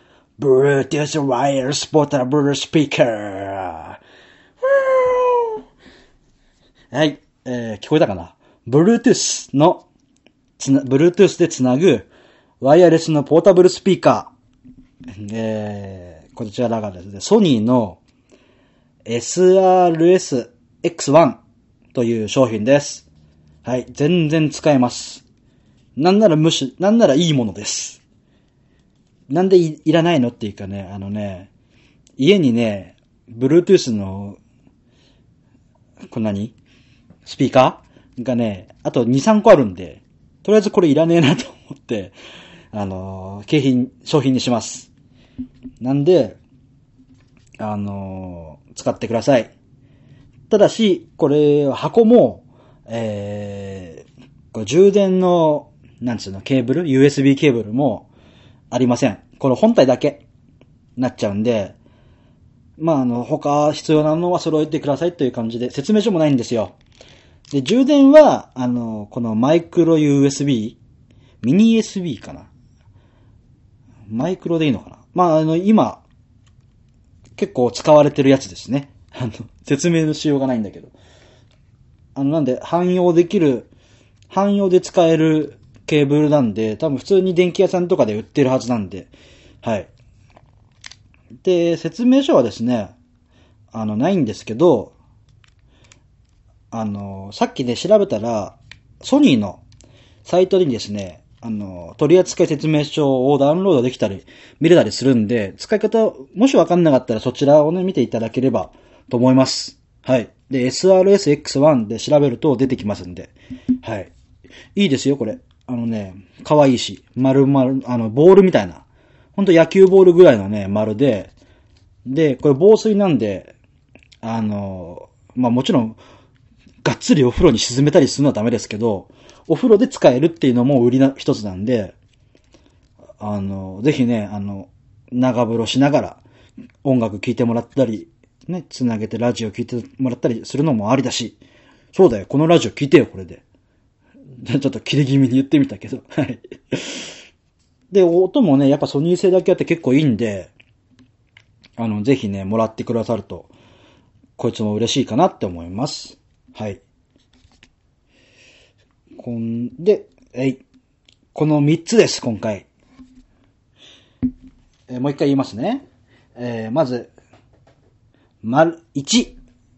Bluetooth Wireless Portable Speaker。はい。えー、聞こえたかな ?Bluetooth の、つな、Bluetooth でつなぐ、ワイヤレスのポータブルスピーカー。えー、こちらがですね、ソニーの SRS-X1 という商品です。はい。全然使えます。なんならむし、なんならいいものです。なんでいらないのっていうかね、あのね、家にね、Bluetooth の、こんなに？スピーカー？がね、あと2、3個あるんで、とりあえずこれいらねえなと思って、あのー景品、商品にします。なんで、あのー使ってください。ただし、これ、箱も、えー、これ充電の、なんつうの、ケーブル ?USB ケーブルもありません。これ本体だけなっちゃうんで、まあ、あの、他必要なのは揃えてくださいという感じで、説明書もないんですよ。で、充電は、あの、このマイクロ USB、ミニ USB かな。マイクロでいいのかな。まあ、あの、今、結構使われてるやつですね。あの、説明のしようがないんだけど。あの、なんで、汎用できる、汎用で使えるケーブルなんで、多分普通に電気屋さんとかで売ってるはずなんで、はい。で、説明書はですね、あの、ないんですけど、あの、さっきね、調べたら、ソニーのサイトにですね、あの、取扱説明書をダウンロードできたり、見れたりするんで、使い方、もしわかんなかったらそちらをね、見ていただければと思います。はい。で、SRSX1 で調べると出てきますんで。はい。いいですよ、これ。あのね、可愛いし、丸々、あの、ボールみたいな。ほんと野球ボールぐらいのね、丸で、で、これ防水なんで、あの、まあ、もちろん、がっつりお風呂に沈めたりするのはダメですけど、お風呂で使えるっていうのも売りな一つなんで、あの、ぜひね、あの、長風呂しながら音楽聴いてもらったり、ね、つなげてラジオ聴いてもらったりするのもありだし、そうだよ、このラジオ聴いてよ、これで。ちょっと切れ気味に言ってみたけど、はい。で、音もね、やっぱソニー製だけあって結構いいんで、あの、ぜひね、もらってくださると、こいつも嬉しいかなって思います。はい。こんで、えい。この3つです、今回。えーもう一回言いますね。えーまず、丸、1。